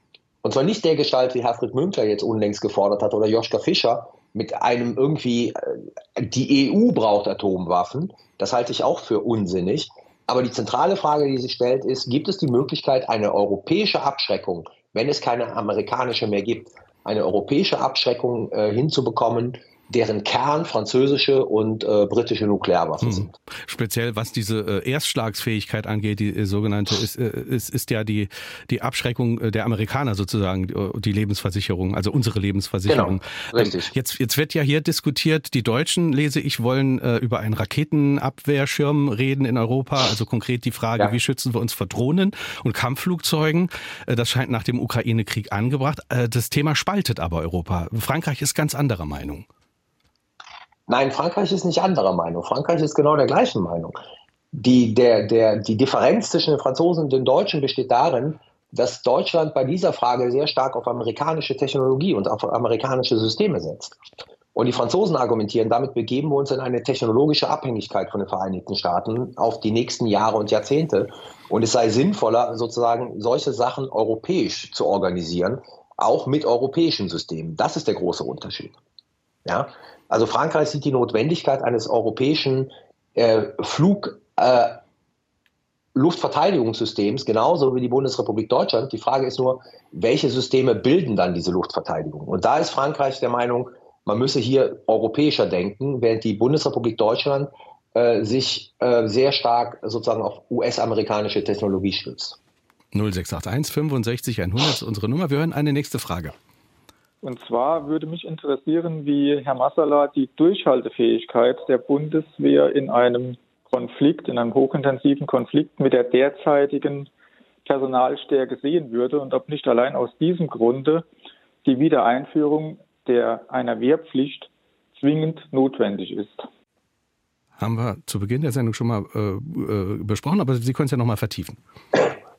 und zwar nicht der Gestalt, wie Herfried Münkler jetzt unlängst gefordert hat oder Joschka Fischer mit einem irgendwie, äh, die EU braucht Atomwaffen. Das halte ich auch für unsinnig. Aber die zentrale Frage, die sich stellt, ist, gibt es die Möglichkeit, eine europäische Abschreckung, wenn es keine amerikanische mehr gibt, eine europäische Abschreckung äh, hinzubekommen, deren Kern französische und äh, britische Nuklearwaffen hm. sind. Speziell was diese äh, Erstschlagsfähigkeit angeht, die äh, sogenannte, ist, äh, ist, ist ja die, die Abschreckung äh, der Amerikaner sozusagen, die, äh, die Lebensversicherung, also unsere Lebensversicherung. Genau, richtig. Ähm, jetzt, jetzt wird ja hier diskutiert, die Deutschen, lese ich, wollen äh, über einen Raketenabwehrschirm reden in Europa, also konkret die Frage, ja. wie schützen wir uns vor Drohnen und Kampfflugzeugen. Äh, das scheint nach dem Ukraine-Krieg angebracht. Äh, das Thema spaltet aber Europa. Frankreich ist ganz anderer Meinung. Nein, Frankreich ist nicht anderer Meinung. Frankreich ist genau der gleichen Meinung. Die, der, der, die Differenz zwischen den Franzosen und den Deutschen besteht darin, dass Deutschland bei dieser Frage sehr stark auf amerikanische Technologie und auf amerikanische Systeme setzt. Und die Franzosen argumentieren, damit begeben wir uns in eine technologische Abhängigkeit von den Vereinigten Staaten auf die nächsten Jahre und Jahrzehnte. Und es sei sinnvoller, sozusagen solche Sachen europäisch zu organisieren, auch mit europäischen Systemen. Das ist der große Unterschied. Ja? Also Frankreich sieht die Notwendigkeit eines europäischen äh, Flug, äh, Luftverteidigungssystems, genauso wie die Bundesrepublik Deutschland. Die Frage ist nur, welche Systeme bilden dann diese Luftverteidigung? Und da ist Frankreich der Meinung, man müsse hier europäischer denken, während die Bundesrepublik Deutschland äh, sich äh, sehr stark sozusagen auf US-amerikanische Technologie stützt. 0681 65 100 ist unsere Nummer. Wir hören eine nächste Frage. Und zwar würde mich interessieren, wie Herr Massala die Durchhaltefähigkeit der Bundeswehr in einem Konflikt, in einem hochintensiven Konflikt mit der derzeitigen Personalstärke sehen würde und ob nicht allein aus diesem Grunde die Wiedereinführung der, einer Wehrpflicht zwingend notwendig ist. Haben wir zu Beginn der Sendung schon mal äh, äh besprochen, aber Sie können es ja noch mal vertiefen.